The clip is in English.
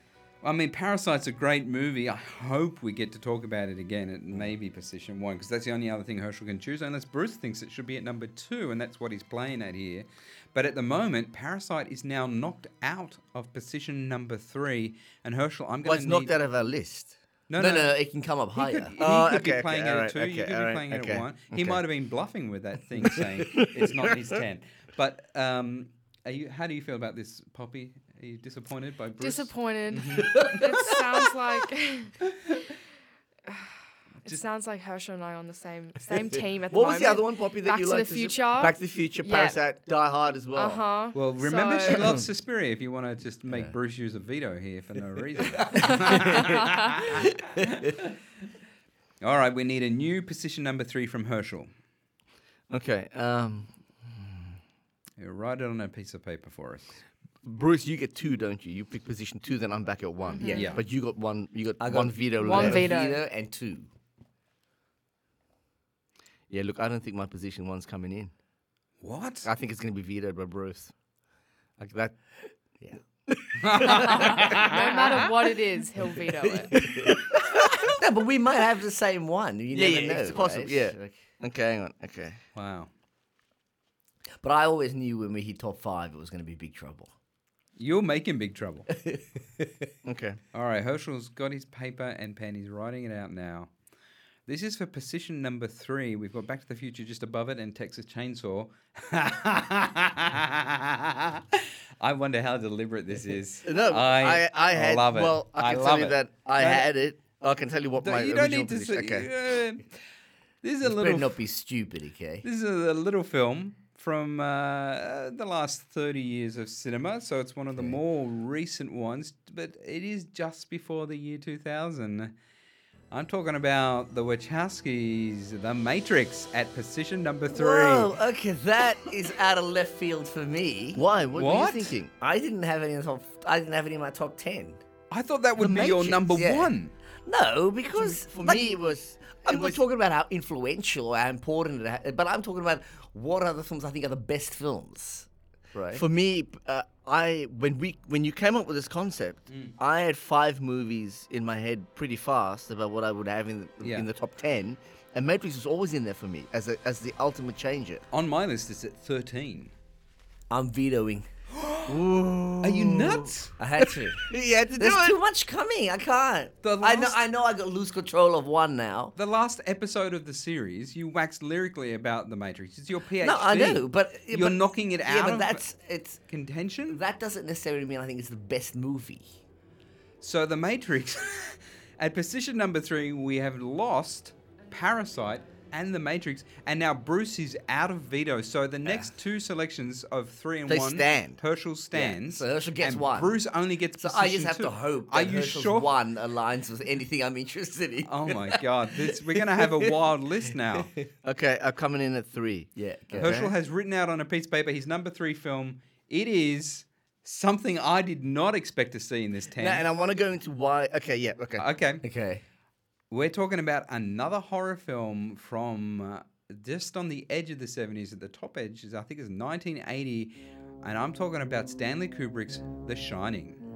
I mean, Parasite's a great movie. I hope we get to talk about it again at maybe position one, because that's the only other thing Herschel can choose, unless Bruce thinks it should be at number two, and that's what he's playing at here. But at the moment, Parasite is now knocked out of position number three, and Herschel, I'm going to Well, it's need... knocked out of our list. No, No, no. no, it can come up He higher. could, he Oh, could okay, be okay, playing it at alright, two. you okay, could be alright, playing it at okay, one. He okay. might have been bluffing with that thing, saying it's not his ten. But um, are you? How do you feel about this, Poppy? Are you disappointed by Bruce? Disappointed. Mm-hmm. it sounds like. it sounds like Herschel and I on the same same team at the What moment. was the other one, Poppy, that Back you to liked? the Is it future. Back to the Future, Yeah. Parasite, Die Hard as well. Uh huh. Well, remember she So- loves Suspiria. If you want to just make Bruce use a veto here for no reason. All right, we need a new position number three from Herschel. Okay. Um, You write it on a piece of paper for us. Bruce, you get two, don't you? You pick position two, then I'm back at one. Mm-hmm. Yeah. Yeah. But you got one. You got, I got one veto one left. veto. and two. Yeah. Look, I don't think my position one's coming in. What? I think it's going to be vetoed by Bruce. Like that. No matter what it is, he'll veto it. No, but we might have the same one. You Yeah, never yeah, know. it's possible, right? yeah. Like- Okay, hang on. Okay. Wow. But I always knew when we hit top five, it was going to be big trouble. You're making big trouble. Okay. All right, Herschel's got his paper and pen. He's writing it out now. This is for position number three. We've got Back to the Future just above it and Texas Chainsaw. I wonder how deliberate this is. No, I, I, had. love it. Well, I can tell love you it. that I No, had it. I can tell you what don't- my you don't original need to position. say. okay. uh, this is a It's better little. not be stupid, okay? This is a little film from uh, the last 30 years of cinema, so it's one of the more recent ones, but it is just before the year 2000. I'm talking about the Wachowskis, The Matrix, at position number three. Whoa, okay, that is out of left field for me. Why? What, What? were you thinking? I didn't have any in the top. I didn't have any in my top ten. I thought that would be your Matrix, number yeah. one. No, because For like, me, it was. I'm it not was- talking about how influential or how important it. Ha- but I'm talking about what other films I think are the best films. Right. For me, uh, I when we when you came up with this concept, Mm. I had five movies in my head pretty fast about what I would have in the, Yeah. in the top ten, and Matrix was always in there for me as a, as the ultimate changer. On my list, it's at 13. I'm vetoing. Are you nuts? I Oh. had to. You had to There's too much coming. I can't. The I know. last- I know. I got lose control of one now. The last episode of the series, you waxed lyrically about The Matrix. It's your PhD. No, I know, but you're but- knocking it out Yeah, of but that's it's contention. that doesn't necessarily mean I think it's the best movie. So the Matrix, at position number three, we have lost Parasite and the Matrix, and now Bruce is out of veto. So the next two selections of three and They one, stand. Herschel stands. so Herschel gets and one. Bruce only gets. So I position just have two. to hope that Are you Herschel's sure? one aligns with anything I'm interested in. Oh my God! This, we're gonna have a wild list now. Okay, I'm coming in at three. Yeah. okay. Herschel has written out on a piece of paper his number three film. It is something I did not expect to see in this ten. Now, and I want to go into why. Okay, yeah. Okay. okay. Okay. We're talking about another horror film from uh, just on the edge of the 70s, at the top edge, is I think is 1980, and I'm talking about Stanley Kubrick's The Shining